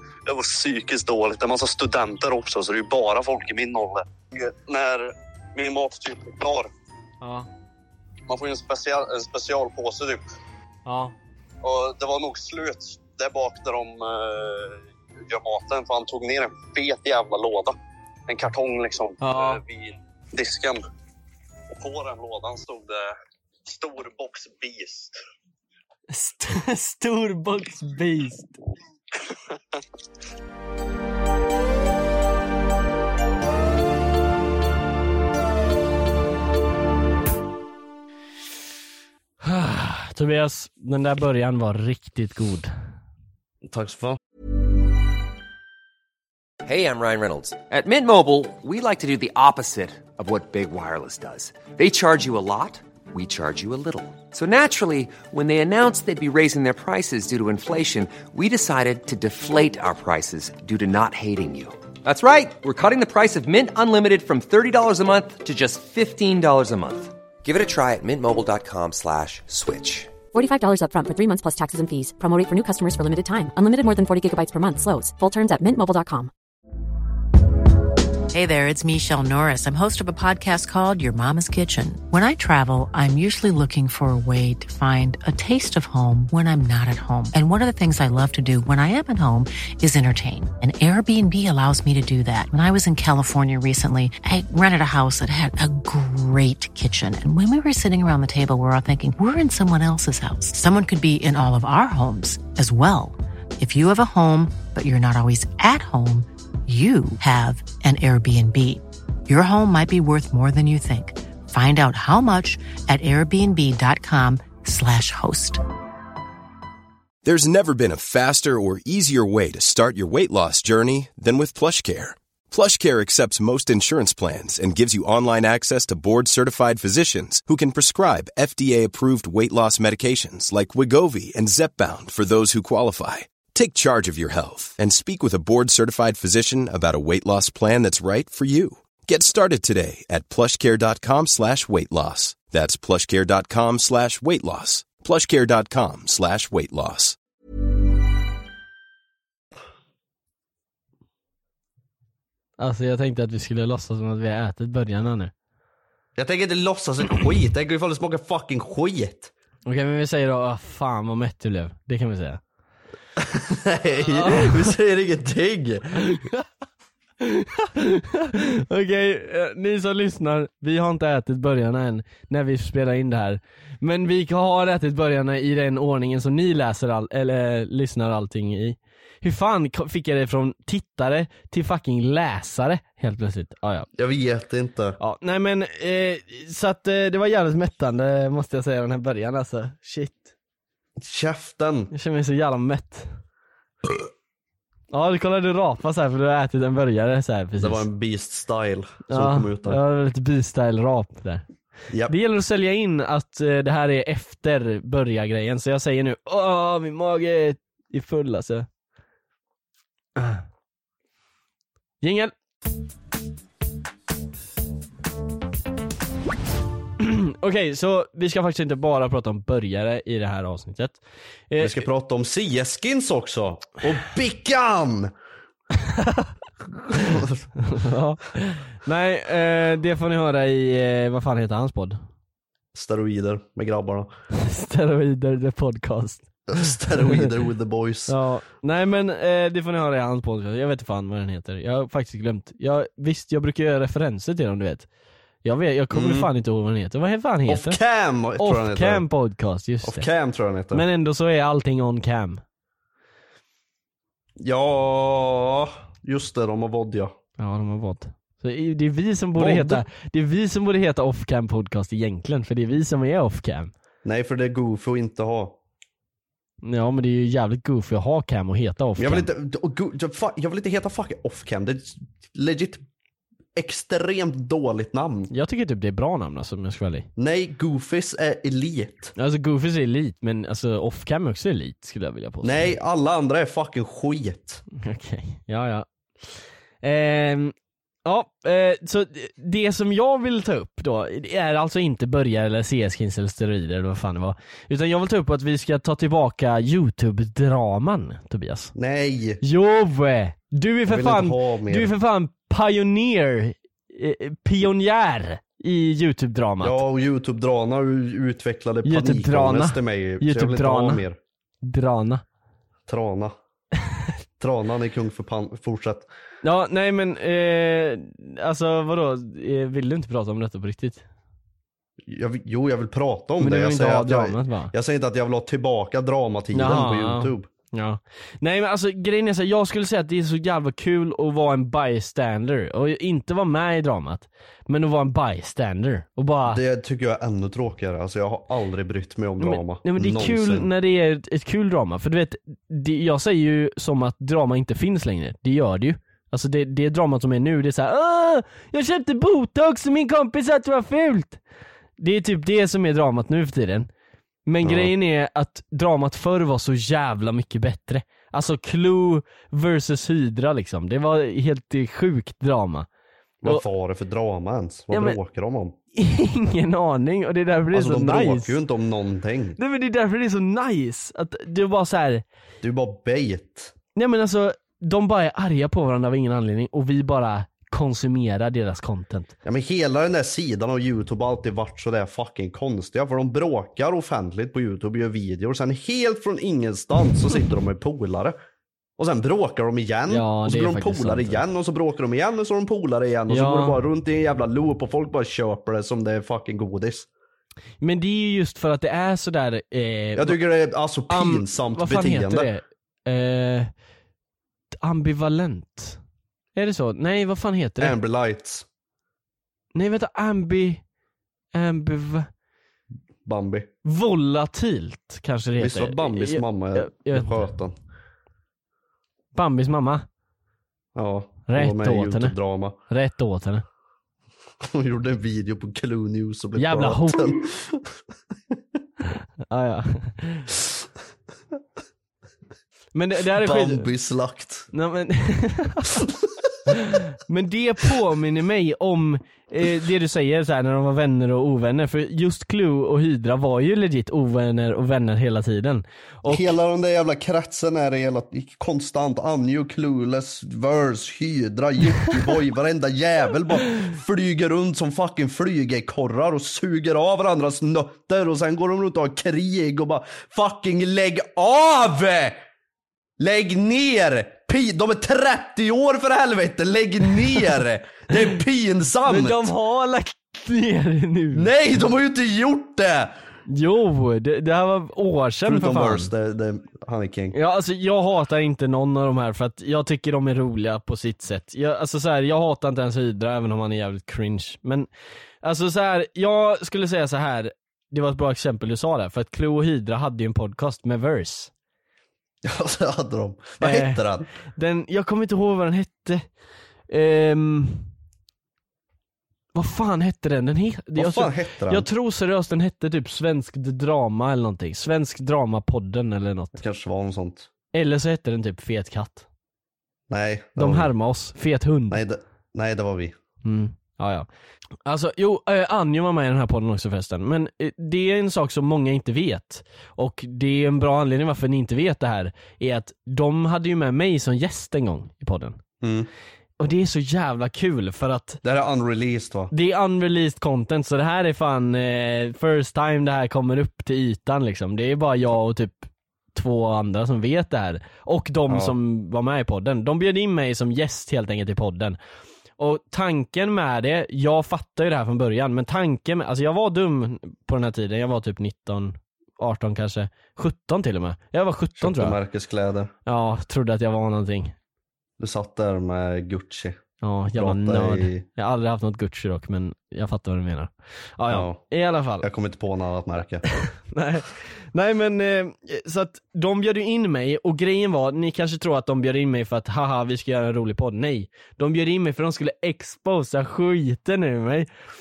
Det var psykiskt dåligt. Det är massa studenter också, så det är ju bara folk i min ålder. När min mat typ är klar, Ja. man får ju en, special, en specialpåse typ. Ja. Och det var nog slut där bak där de eh, gör maten. För han tog ner en fet jävla låda. En kartong liksom. Ja. eh, vid disken. Och på den lådan stod det stor box beast. St- Storboxbeast. Tobias, den där början var riktigt god. Tack så fan. Hey, I'm Ryan Reynolds. At Mint Mobile, we like to do the opposite of what Big Wireless does. They charge you a lot, we charge you a little. So naturally, when they announced they'd be raising their prices due to inflation, we decided to deflate our prices due to not hating you. That's right. We're cutting the price of Mint Unlimited from $30 a month to just $15 a month. Give it a try at mintmobile.com slash switch. $45 upfront for three months plus taxes and fees. Promo rate for new customers for limited time. Unlimited more than 40 gigabytes per month. Slows. Full terms at mintmobile.com. Hey there, it's Michelle Norris. I'm host of a podcast called Your Mama's Kitchen. When I travel, I'm usually looking for a way to find a taste of home when I'm not at home. And one of the things I love to do when I am at home is entertain. And Airbnb allows me to do that. When I was in California recently, I rented a house that had a great kitchen. And when we were sitting around the table, we're all thinking, we're in someone else's house. Someone could be in all of our homes as well. If you have a home, but you're not always at home, you have an Airbnb. Your home might be worth more than you think. Find out how much at airbnb.com/slash host. There's never been a faster or easier way to start your weight loss journey than with PlushCare. PlushCare accepts most insurance plans and gives you online access to board-certified physicians who can prescribe FDA-approved weight loss medications like Wigovi and Zepbound for those who qualify. Take charge of your health and speak with a board-certified physician about a weight loss plan that's right for you. Get started today at plushcare.com slash weight loss. That's plushcare.com slash weight loss. plushcare.com slash weight loss. Alltså jag tänkte att vi skulle låtsas som att vi har ätit början nu. Jag tänker inte låtsas ett skit. Jag tänker ifall det smakar fucking skit. Okej men vi säger då, ah, fan vad mätt du blev. Det kan vi säga. Nej, vi säger ingenting. Okej, eh, ni som lyssnar, vi har inte ätit börjarna än när vi spelar in det här. Men vi har ätit börjarna i den ordningen som ni läser all, eller eh, lyssnar allting i. Hur fan ko- fick jag det från tittare till fucking läsare helt plötsligt? Ah, ja. Jag vet inte. ja, nej men eh, så att eh, det var jävligt mättande måste jag säga den här början alltså. Shit, Käften. jag känner mig så jävla mätt. Ja, du kollade du rapa så här för du har ätit en burgare så här precis. Det var en beast style som kom ut där. Ja, det var lite B-style-rap där. Japp. Det gäller att sälja in att eh, det här är efter börja-grejen, så jag säger nu Åh, min mage är full alltså. Jingel! Okej, så vi ska faktiskt inte bara prata om börjare i det här avsnittet. Eh, Vi ska prata om CS-skins också. Och Bickan! ja. Nej, eh, det får ni höra i, eh, vad fan heter hans podd? Steroider med grabbarna. Steroider the podcast. Steroider with the boys. Ja, nej men eh, det får ni höra i hans podcast, jag vet inte fan vad den heter. Jag har faktiskt glömt. Jag, visst, jag brukar göra referenser till dem du vet. Jag, vet, jag kommer fan inte ihåg vad den heter. Vad fan heter Off cam tror jag den Off heter. cam podcast, just Off det. cam tror jag den heter. Men ändå så är allting on cam. Ja, just det. De har vodja. Ja, de har vad. Så det är- det är vi som borde Vad? heta, det är vi som borde heta off cam podcast egentligen, för det är vi som är off cam. Nej, för det är goofy att inte ha. Ja men det är ju jävligt goofy att ha cam och heta off Men cam. jag vill inte, och go- jag- fa- jag vill inte heta fucking off cam. Det är ett legit extremt dåligt namn. jag tycker typ det är bra namn alltså om jag ska vara ärlig. Nej, goofies är elit. Alltså Goofys är elit, men alltså off cam är också elit skulle jag vilja påstå. Nej, alla andra är fucking skit. Okej, ja ja. Ehm, Ja, eh, så det som jag vill ta upp då är alltså inte börja eller CS-skins eller steroider eller vad fan det var. Utan jag vill ta upp att vi ska ta tillbaka YouTube-draman, Tobias. Nej! Jo! Du är för vill inte fan, ha mer. du är för fan pioneer, eh, pionjär i YouTube-dramat. Ja, och Youtube-drana utvecklade YouTube-drana. panikångest i mig. Så jag vill inte YouTube-drana. ha mer. Drana. Trana. Tranan är kung för pan... Fortsätt. Ja, nej men eh, alltså vadå, eh, vill du inte prata om detta på riktigt? Jag, vill- jo, jag vill prata om Men det. du vill Jag inte säger, ha att alltså, jag, dramat va? jag säger inte att jag vill ha tillbaka dramatiden Jaha, på ja. Youtube. Ja. Nej men alltså grejen är så här, jag skulle säga att det är så jävla kul att vara en bystander och inte vara med i dramat. Men att vara en bystander och bara Det tycker jag är ännu tråkigare. Alltså, jag har aldrig brytt mig om Nej, drama. Men, nej, men det är kul Någonsin. när det är ett, ett kul drama, för du vet, det, jag säger ju som att drama inte finns längre, det gör det ju. Alltså det, det dramat som är nu, det är såhär Åh, jag köpte botox och min kompis sa att det var fult. Det är typ det som är dramat nu för tiden. Men grejen är att dramat förr var så jävla mycket bättre. Alltså Clue versus Hydra liksom, det var helt eh, sjukt drama. Vad var det för drama ens? Vad Ja, men- bråkar de om? Ingen aning och det är därför det är Alltså så de bråkar nice. ju inte om någonting. Nej men det är därför det är så nice, att det var så här. Det är ju bara bait. Nej men alltså, de bara är arga på varandra av ingen anledning och vi bara konsumerar deras content. Ja, men hela den där sidan av Youtube har alltid varit så där fucking konstiga. För de bråkar offentligt på Youtube och gör videor. Sen helt från ingenstans så sitter de med polare. Och sen bråkar de igen. Ja, och så det är blir de faktiskt polare sant. igen. Och så bråkar de igen. Och så är de polare igen. Och Ja. så går det bara runt i en jävla loop. Och folk bara köper det som det är fucking godis. Men det är ju just för att det är sådär... Eh, Jag tycker det är alltså am- pinsamt vad fan beteende. heter det? Eh, ambivalent. Är det så? Nej vad fan heter det? Amber lights. Nej vänta, ambi... Ambiv... Bambi. Volatilt kanske det heter. Visst var Bambis Jag- mamma jag- jag vet inte. sköt den? Bambis mamma. Ja. Rätt hon var med i åt henne. Youtube-drama. Rätt åt henne. Hon gjorde en video på Clue News och blev Jävla sköten. hot. Ah, ja. Men det, det här är skit... Bambi-slakt. Nej, men... men det påminner mig om eh, det du säger så här, när de var vänner och ovänner. För just Clue och Hydra var ju legit ovänner och vänner hela tiden. Och Hela den där jävla kretsen är det hela konstant. Anjo, Clueless, Verse, Hydra, Jockiboi. varenda jävel bara flyger runt som fucking flygekorrar och suger av varandras nötter och sen går de runt och har krig och bara fucking lägg av! Lägg ner! Pi- de är 30 år för helvete, lägg ner! Det är pinsamt! men de har lagt ner det nu. Nej, de har ju inte gjort det! Jo, det, det här var år sedan för Förutom fan. Verse, det, det, han är king. Ja, alltså jag hatar inte någon av de här för att jag tycker de är roliga på sitt sätt. Jag, alltså så här, jag hatar inte ens Hydra även om han är jävligt cringe. Men alltså så här, jag skulle säga så här. Det var ett bra exempel du sa där, för att Clue och Hydra hade ju en podcast med Verse. Ja, så hade de. Vad Eh. hette den? Den, jag kommer inte ihåg vad den hette. Ehm, vad fan hette den? den he, Vad jag, fan tror- hette den? jag tror seriöst den hette typ Svensk Drama eller någonting. Svensk Dramapodden eller något. Det kanske var något sånt. Eller så hette den typ Fet katt. Nej. det De var vi. härmar oss. Fet hund. Nej det, nej, det var vi. Mm. Ja, ja. Alltså, jo, eh, Anjo var med i den här podden också förresten. Men eh, det är en sak som många inte vet. Och det är en bra anledning varför ni inte vet det här. Är att de hade ju med mig som gäst en gång i podden. Mm. Och det är så jävla kul för att Det här är unreleased va? det är unreleased content så det här är fan eh, first time det här kommer upp till ytan liksom. Det är bara jag och typ två andra som vet det här. Och de Ja. som var med i podden. De bjöd in mig som gäst helt enkelt i podden. Och tanken med det, jag fattar ju det här från början, men tanken med, alltså jag var dum på den här tiden, jag var typ 19, 18 kanske, 17 till och med. Jag var 17 Köpte tror jag. märkeskläder. Ja, trodde att jag var någonting. Du satt där med Gucci. Ja, jag var Pratade nörd. i- Jag har aldrig haft något Gucci dock, men jag fattar vad du menar. Ja, ja. I alla fall. Jag kommer inte på något annat märke. Nej. Nej men, eh, så att de bjöd ju in mig och grejen var, ni kanske tror att de bjöd in mig för att haha vi ska göra en rolig podd. Nej. De bjöd in mig för att de skulle exposa skiten ur mig.